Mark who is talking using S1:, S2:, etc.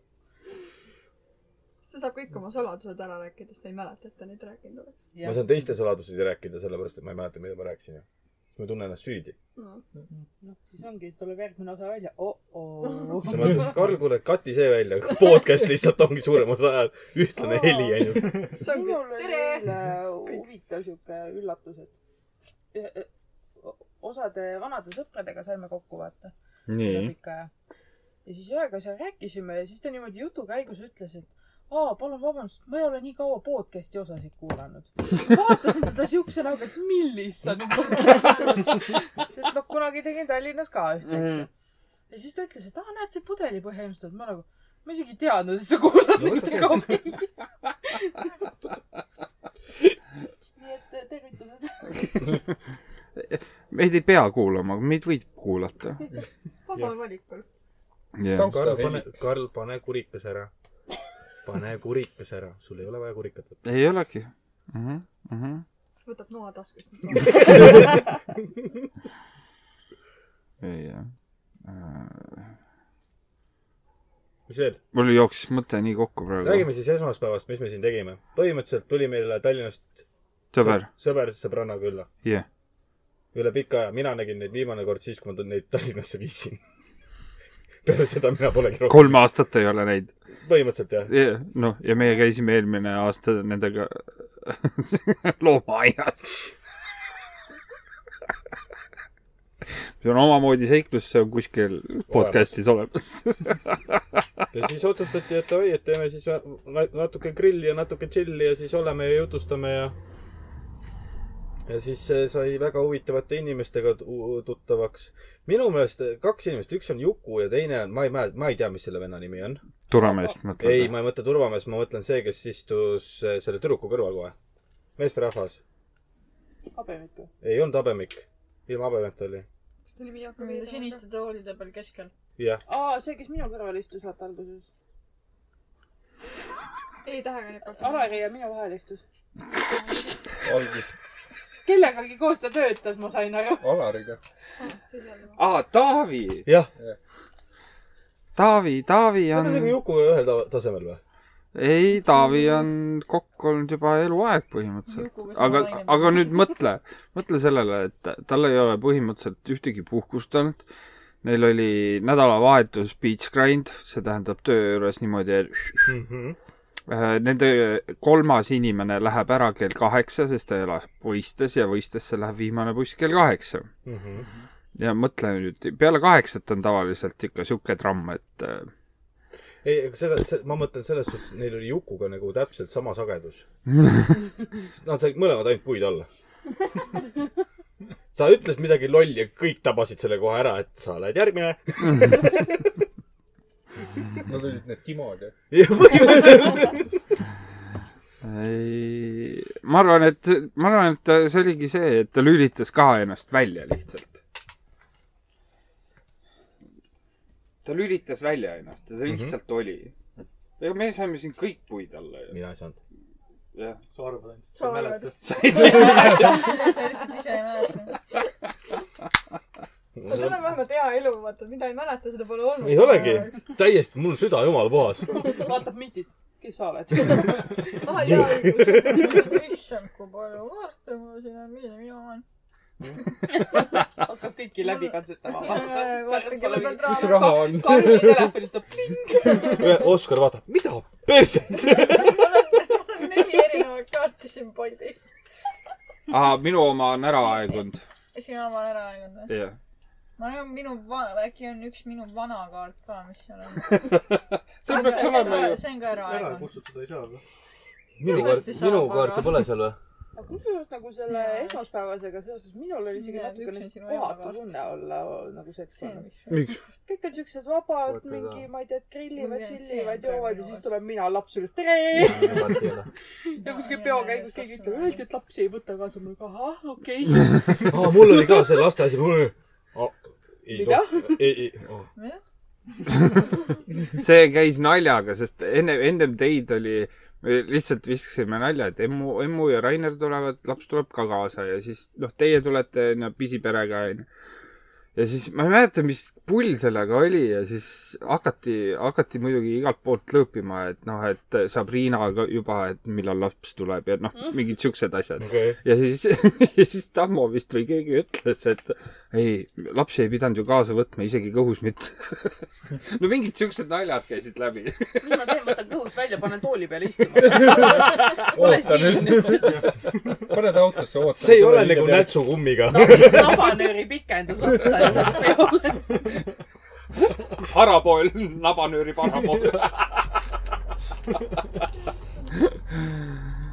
S1: ta saab kõik oma saladused ära rääkida , sest ta ei mäleta , et ta neid rääkinud oleks
S2: ma saan teiste saladusi rääkida , sellepärast et ma ei mäleta , mida ma rääkisin . ma tunnen ennast süüdi .
S1: no. .
S3: noh , siis ongi , tuleb järgmine osa välja , oo .
S2: sa mõtled , Karl , kuule , kati see välja . podcast lihtsalt ongi suurem osa ajal ühtlane heli , onju .
S1: see ongi
S3: minul oli
S1: tere .
S3: eile huvitav sihuke üllatus , et ühe- ö- osade vanade sõpradega saime kokku vaata üle
S4: nii .
S3: pika aja . ja siis ühega seal rääkisime ja siis ta niimoodi jutu käigus ütles , et aa , palun vabandust , ma ei ole nii kaua podcast'i osasid kuulanud . vaatasin teda siukse näoga , et millist sa nüüd mõtled . sest noh , kunagi tegin Tallinnas ka ühte , eks ju . ja siis ta ütles , et aa , näed , see pudelipõhja ilmselt , ma nagu , ma isegi ei teadnud , et sa kuulad neid kaua . nii et eh, tervitused .
S4: meid ei pea kuulama , aga meid võib kuulata .
S1: vabal valikul .
S4: jah ,
S5: Tank- Karl, pane-
S2: Karl , pane kurikas ära . pane kurikas ära , sul ei ole vaja kurikat võtta .
S4: ei olegi mm . -hmm. Mm -hmm.
S1: võtab noa taskust .
S4: ei jah äh, .
S2: mis veel ?
S4: mul jooksis mõte nii kokku praegu .
S2: räägime siis esmaspäevast , mis me siin tegime . põhimõtteliselt tuli meile Tallinnast
S4: sõber ,
S2: sõber sõbranna külla .
S4: jah .
S2: üle pika aja , mina nägin neid viimane kord siis , kui ma ta- neid Tallinnasse viisin . peale seda mina polegi rohkem .
S4: kolm aastat ei ole neid .
S2: põhimõtteliselt jah .
S4: noh , ja meie käisime eelmine aasta nendega loomaaias . see on omamoodi seiklus , see on kuskil podcast'is olemas .
S2: ja siis otsustati , et oi , et teeme siis na- natuke grilli ja natuke tšilli ja siis oleme ja jutustame ja ja siis eh, sai väga huvitavate inimestega tu- tuttavaks . minu meelest eh, kaks inimest , üks on Juku ja teine on , ma ei mäleta , ma ei tea , mis selle venna nimi on .
S4: turvameest
S2: ei ,
S4: mõtled ?
S2: ma ei mõtle turvamees , ma mõtlen see , kes istus eh, selle tüdruku kõrval kohe . meesterahvas .
S3: habemikku .
S2: ei olnud habemik , ilma habemeta oli .
S1: mis ta nimi hakkab
S6: nende siniste toolide peal keskel .
S2: jah ,
S3: aa , see , kes minu kõrval istus , vaata alguses .
S1: ei tähega ei hakka .
S3: Alari ja minu vahel istus .
S5: algus
S3: kellegagi koos ta töötas , ma sain aru .
S5: Alariga .
S1: Ah,
S4: aa , Taavi ,
S2: jah ,
S4: Taavi , Taavi
S2: nad
S4: on
S2: on , nagu Jukuga ühel ta- tasemel või ?
S4: ei , Taavi on kokk olnud juba eluaeg põhimõtteliselt
S6: Juku, . kes
S4: aga
S6: on naine. ,
S4: aga nüüd mõtle , mõtle sellele , et tal ei ole põhimõtteliselt ühtegi puhkust olnud . Neil oli nädalavahetus beach grind , see tähendab töö juures niimoodi , et
S2: Mhm,
S4: Äh, Nende kolmas inimene läheb ära kell kaheksa , sest ta elab võistes ja võistesse läheb viimane buss kell kaheksa .
S2: mhm.
S4: ja mõtle nüüd , peale kaheksat on tavaliselt ikka sihuke tramm , et äh,
S2: ei , aga seda , ma mõtlen selles suhtes , et neil oli Jukuga nagu täpselt sama sagedus . Nad said mõlemad ainult puid alla . sa ütlesid midagi lolli ja kõik tabasid selle kohe ära , et sa oled järgmine .
S5: Nad olid need Timod ja .
S4: ei , ma arvan , et , ma arvan , et see oligi see , et ta lülitas ka ennast välja lihtsalt . ta lülitas välja ennast , ta lihtsalt mm -hmm. oli . ega me saime siin kõik puid alla ju .
S2: mina ei saanud .
S4: jah .
S7: sa arvad ainult ,
S1: Sa
S7: sa ei
S1: arvad.
S7: mäleta .
S6: sa lihtsalt ise ei mäleta .
S1: no tal on vähemalt hea elu , vaata , mida ei mäleta , seda pole olnud .
S2: ei olegi , täiesti , mul süda jumala puhas .
S3: vaatab mitit . kes sa oled ?
S1: ah jaa , õigus .
S6: issand , kui palju kaarte mul siin on , milline minu oma on ?
S3: hakkab kõiki läbi katsetama .
S1: vaata , kellel on
S5: mis
S1: raha .
S5: raha on ?
S3: Karli telefoni toob pling .
S2: Oskar vaatab , mida perset .
S6: mul on neli erinevat kaarti siin Boltis .
S4: aa , minu oma on ära aegunud .
S6: esimene oma on ära aegunud või ?
S4: jah .
S6: ma arvan , minu va- , äkki on üks minu vana kaart ka , mis seal on .
S4: seal peaks olema ju .
S6: see on ka ära
S7: ära
S6: aegunud .
S7: kustutada ei saa või ?
S2: minu kaart
S6: Kindlasti , saab,
S2: minu
S6: aga-
S2: kaarte pole seal või ?
S3: aga kusjuures nagu selle
S6: Jaa.
S3: esmaspäevasega seoses minul oli isegi
S6: Jaa, üks
S3: natukene
S6: on sinu
S3: kohatu
S6: emakaart.
S3: tunne olla nagu
S6: see on
S3: seksuaalne .
S6: üks . miks ?
S3: kõik on siuksed vabad ,
S7: Vaata
S3: mingi ,
S7: seda.
S3: ma ei tea , grillivad ,
S6: Jah, see on
S3: tšillivad ,
S6: praegu
S3: joovad ja
S6: niimoodi.
S3: siis tuleb mina laps üles , tere . ja kuskil peo käigus keegi ütleb , öeldi , et lapsi ei võta kaasa . ma ütlen , ahah , okei okay. .
S2: aa , mul oli ka see lasteasi . ei noh,
S3: Mida? ,
S2: ei , ei .
S4: see käis naljaga , sest enne , ennem teid oli , me lihtsalt viskasime nalja , et emmu , emmu ja Rainer tulevad , laps tuleb ka kaasa ja siis noh , teie tulete onju pisiperega onju . ja siis ma ei mäleta , mis pull sellega oli ja siis hakati , hakati muidugi igalt poolt lõõpima , et noh , et Sabrina ka juba , et millal laps tuleb ja noh , mingid siuksed asjad .
S2: okei .
S4: ja siis , ja siis Tammo vist või keegi ütles , et ei , lapsi ei pidanud ju kaasa võtma , isegi kõhus mitte . no mingid siuksed naljad käisid läbi .
S3: mis ma teen , võtan kõhust välja , panen tooli peale istuma . ole
S5: Oota
S3: siin nüüd .
S5: paned autosse , ootad .
S2: see ei ole nagu . nätsukummiga .
S3: tabanööri pikendus otsa ja sealt peole .
S4: parapool , nabanööri parapool .